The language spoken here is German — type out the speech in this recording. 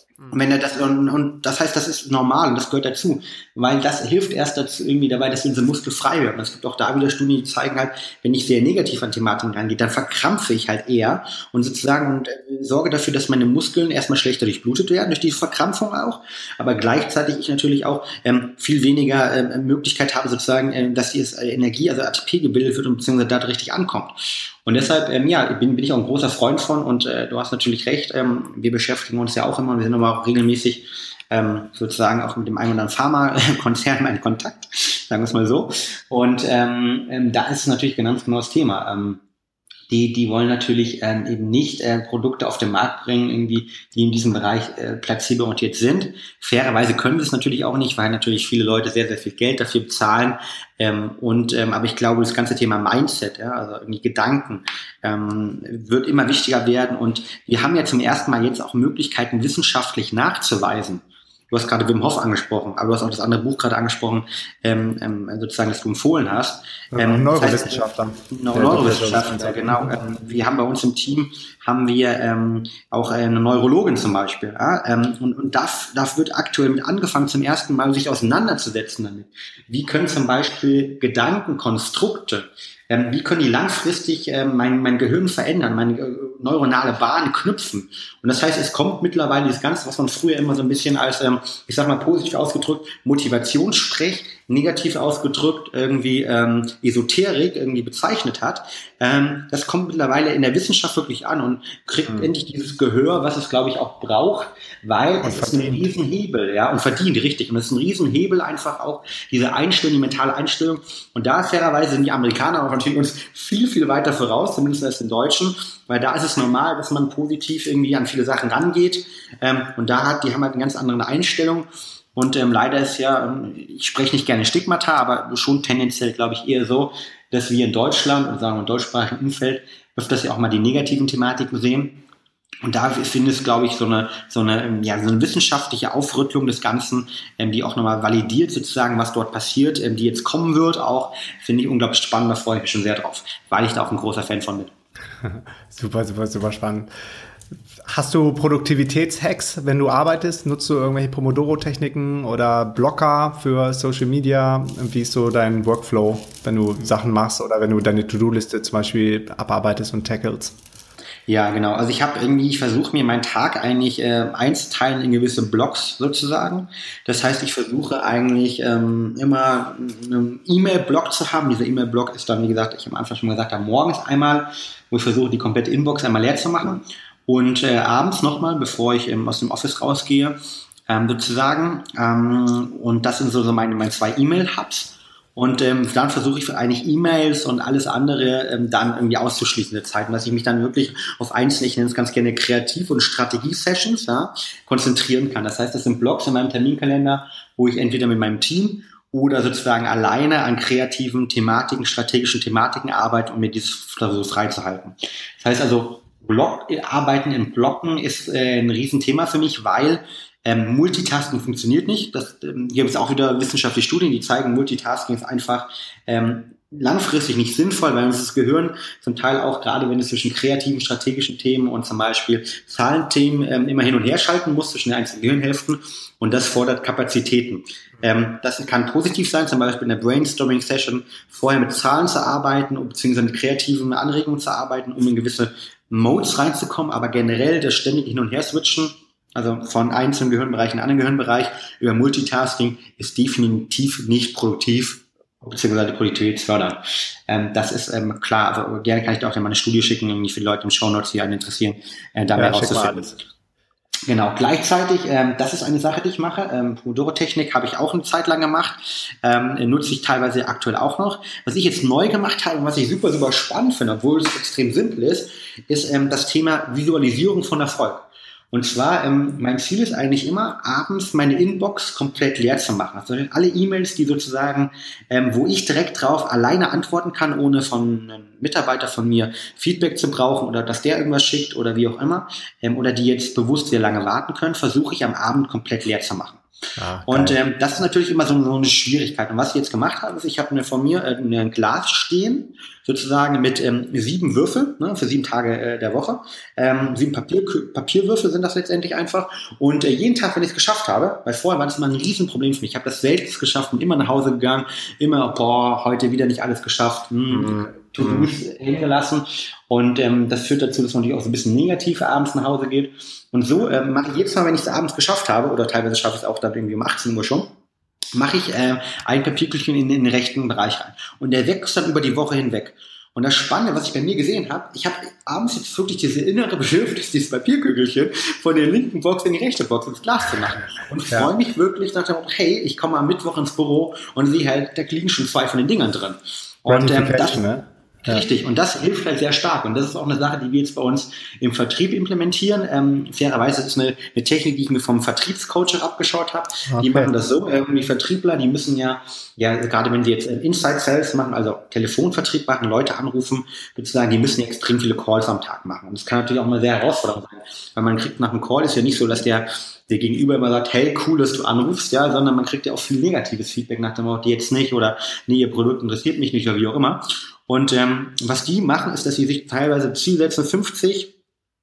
Und wenn er das, und, und das heißt, das ist normal und das gehört dazu, weil das hilft erst dazu irgendwie dabei, dass unsere Muskel frei wird. Und es gibt auch da wieder Studien, die zeigen halt, wenn ich sehr negativ an Thematiken rangehe, dann verkrampfe ich halt eher und sozusagen und äh, sorge dafür, dass meine Muskeln erstmal schlechter durchblutet werden, durch diese Verkrampfung auch, aber gleichzeitig ich natürlich auch ähm, viel weniger ähm, Möglichkeit habe, sozusagen, äh, dass die Energie, also ATP gebildet wird und beziehungsweise da richtig ankommt. Und deshalb, ähm, ja, bin, bin ich auch ein großer Freund von und äh, du hast natürlich recht, ähm, wir beschäftigen uns ja auch immer, wir sind aber auch regelmäßig ähm, sozusagen auch mit dem einen oder anderen Pharmakonzern in Kontakt, sagen wir es mal so. Und ähm, ähm, da ist es natürlich ganz genau das Thema. Ähm, die, die wollen natürlich ähm, eben nicht äh, Produkte auf den Markt bringen, irgendwie, die in diesem Bereich äh, placebo-orientiert sind. Fairerweise können wir es natürlich auch nicht, weil natürlich viele Leute sehr, sehr viel Geld dafür bezahlen. Ähm, und ähm, aber ich glaube, das ganze Thema Mindset, ja, also irgendwie Gedanken, ähm, wird immer wichtiger werden. Und wir haben ja zum ersten Mal jetzt auch Möglichkeiten, wissenschaftlich nachzuweisen, Du hast gerade Wim Hof angesprochen, aber du hast auch das andere Buch gerade angesprochen, ähm, ähm, sozusagen, das du empfohlen hast. Ähm, Neurowissenschaftler. Das heißt, Neurowissenschaftler, genau. Ähm, wir haben bei uns im Team haben wir ähm, auch eine Neurologin zum Beispiel. Ja? Ähm, und und da, da wird aktuell mit angefangen, zum ersten Mal sich auseinanderzusetzen damit. Wie können zum Beispiel Gedankenkonstrukte ähm, wie können die langfristig äh, mein, mein Gehirn verändern, meine, neuronale Bahn knüpfen. Und das heißt, es kommt mittlerweile das Ganze, was man früher immer so ein bisschen als, ähm, ich sag mal positiv ausgedrückt, Motivationssprech, negativ ausgedrückt irgendwie ähm, Esoterik irgendwie bezeichnet hat. Ähm, das kommt mittlerweile in der Wissenschaft wirklich an und kriegt mhm. endlich dieses Gehör, was es, glaube ich, auch braucht, weil und es verdient. ist ein Riesenhebel, ja, und verdient, richtig. Und es ist ein Riesenhebel einfach auch, diese Einstellung, die mentale Einstellung. Und da fairerweise sind die Amerikaner auch natürlich uns viel, viel weiter voraus, zumindest als den Deutschen, weil da ist es normal, dass man positiv irgendwie an viele Sachen rangeht. Ähm, und da hat, die haben halt eine ganz andere Einstellung. Und ähm, leider ist ja, ähm, ich spreche nicht gerne Stigmata, aber schon tendenziell, glaube ich, eher so, dass wir in Deutschland und sagen wir im deutschsprachigen Umfeld öfters ja auch mal die negativen Thematiken sehen. Und da finde ich, glaube ich, so eine, so eine, ähm, ja, so eine wissenschaftliche Aufrüttelung des Ganzen, ähm, die auch nochmal validiert sozusagen, was dort passiert, ähm, die jetzt kommen wird, auch, finde ich unglaublich spannend, da freue ich mich schon sehr drauf, weil ich da auch ein großer Fan von bin. super, super, super spannend. Hast du Produktivitätshacks, wenn du arbeitest? Nutzt du irgendwelche Pomodoro-Techniken oder Blocker für Social Media? Wie ist so dein Workflow, wenn du Sachen machst oder wenn du deine To-Do-Liste zum Beispiel abarbeitest und tackles? Ja, genau. Also ich habe irgendwie, ich versuche mir meinen Tag eigentlich äh, einzuteilen in gewisse Blocks sozusagen. Das heißt, ich versuche eigentlich ähm, immer einen E-Mail-Block zu haben. Dieser E-Mail-Block ist dann, wie gesagt, ich am Anfang schon gesagt habe, morgens einmal, wo ich versuche, die komplette Inbox einmal leer zu machen. Und äh, abends nochmal, bevor ich ähm, aus dem Office rausgehe, ähm, sozusagen. Ähm, und das sind so, so meine, meine zwei E-Mail-Hubs. Und ähm, dann versuche ich eigentlich E-Mails und alles andere ähm, dann irgendwie auszuschließen der Zeit, und dass ich mich dann wirklich auf einzelne, ich nenne es ganz gerne Kreativ- und Strategie-Sessions ja, konzentrieren kann. Das heißt, das sind Blogs in meinem Terminkalender, wo ich entweder mit meinem Team oder sozusagen alleine an kreativen Thematiken, strategischen Thematiken arbeite, um mir dieses so freizuhalten. Das heißt also, Block, Arbeiten in Blocken ist äh, ein Riesenthema für mich, weil ähm, Multitasking funktioniert nicht. Das, ähm, hier gibt es auch wieder wissenschaftliche Studien, die zeigen, Multitasking ist einfach ähm, langfristig nicht sinnvoll, weil uns das Gehirn zum Teil auch gerade, wenn es zwischen kreativen, strategischen Themen und zum Beispiel Zahlenthemen ähm, immer hin und her schalten muss zwischen den einzelnen Gehirnhälften und das fordert Kapazitäten. Ähm, das kann positiv sein, zum Beispiel in der Brainstorming-Session vorher mit Zahlen zu arbeiten beziehungsweise mit kreativen Anregungen zu arbeiten, um in gewisse Modes reinzukommen, aber generell das ständige Hin- und Her-Switchen also von einzelnen Gehirnbereichen in einen anderen Gehirnbereich über Multitasking ist definitiv nicht produktiv beziehungsweise produktivitätsfördernd. Ähm, das ist ähm, klar, also gerne kann ich da auch mal eine Studie schicken, irgendwie für die Leute im Show Notes, die einen interessieren, äh, da ja, mehr rauszufinden. Genau, gleichzeitig, ähm, das ist eine Sache, die ich mache. Ähm, Pomodoro-Technik habe ich auch eine Zeit lang gemacht, ähm, nutze ich teilweise aktuell auch noch. Was ich jetzt neu gemacht habe und was ich super, super spannend finde, obwohl es extrem simpel ist, ist ähm, das Thema Visualisierung von Erfolg. Und zwar, ähm, mein Ziel ist eigentlich immer, abends meine Inbox komplett leer zu machen. Also alle E-Mails, die sozusagen, ähm, wo ich direkt drauf alleine antworten kann, ohne von einem Mitarbeiter von mir Feedback zu brauchen oder dass der irgendwas schickt oder wie auch immer, ähm, oder die jetzt bewusst sehr lange warten können, versuche ich am Abend komplett leer zu machen. Ah, und ähm, das ist natürlich immer so, so, eine Schwierigkeit. Und was ich jetzt gemacht habe, ist, ich habe eine von mir äh, ein Glas stehen, sozusagen mit ähm, sieben Würfeln ne, für sieben Tage äh, der Woche. Ähm, sieben Papier, Papierwürfel sind das letztendlich einfach. Und äh, jeden Tag, wenn ich es geschafft habe, weil vorher war das immer ein Riesenproblem für mich. Ich habe das selbst geschafft und immer nach Hause gegangen, immer, boah, heute wieder nicht alles geschafft. Hm, mhm. To-Dos hingelassen. Und ähm, das führt dazu, dass man natürlich auch so ein bisschen negativ abends nach Hause geht. Und so ähm, mache ich jedes Mal, wenn ich es abends geschafft habe, oder teilweise schaffe ich es auch dann irgendwie um 18 Uhr schon, mache ich äh, ein Papierkügelchen in, den rechten Bereich rein. Und der wächst dann über die Woche hinweg. Und das Spannende, was ich bei mir gesehen habe, ich habe abends jetzt wirklich diese innere Bedürfnis, dieses Papierkügelchen von der linken Box in die rechte Box ins Glas zu machen. Und ja. freue mich wirklich nach dem Motto, hey, ich komme am Mittwoch ins Büro und sehe halt, da liegen schon zwei von den Dingern drin. Und ähm, das, ne? Ja. Richtig, und das hilft halt sehr stark. Und das ist auch eine Sache, die wir jetzt bei uns im Vertrieb implementieren. Ähm, fairerweise ist eine, eine Technik, die ich mir vom Vertriebscoach abgeschaut habe. Okay. Die machen das so, ähm, die Vertriebler, die müssen ja, ja, gerade wenn sie jetzt Inside Sales machen, also Telefonvertrieb machen, Leute anrufen, sozusagen, die müssen ja extrem viele Calls am Tag machen. Und das kann natürlich auch mal sehr herausfordernd sein. Weil man kriegt nach einem Call, ist ja nicht so, dass der der Gegenüber immer sagt, hey, cool, dass du anrufst, ja, sondern man kriegt ja auch viel negatives Feedback nach dem Motto, jetzt nicht oder nee, ihr Produkt interessiert mich nicht oder wie auch immer. Und ähm, was die machen, ist, dass sie sich teilweise Ziel setzen, 50,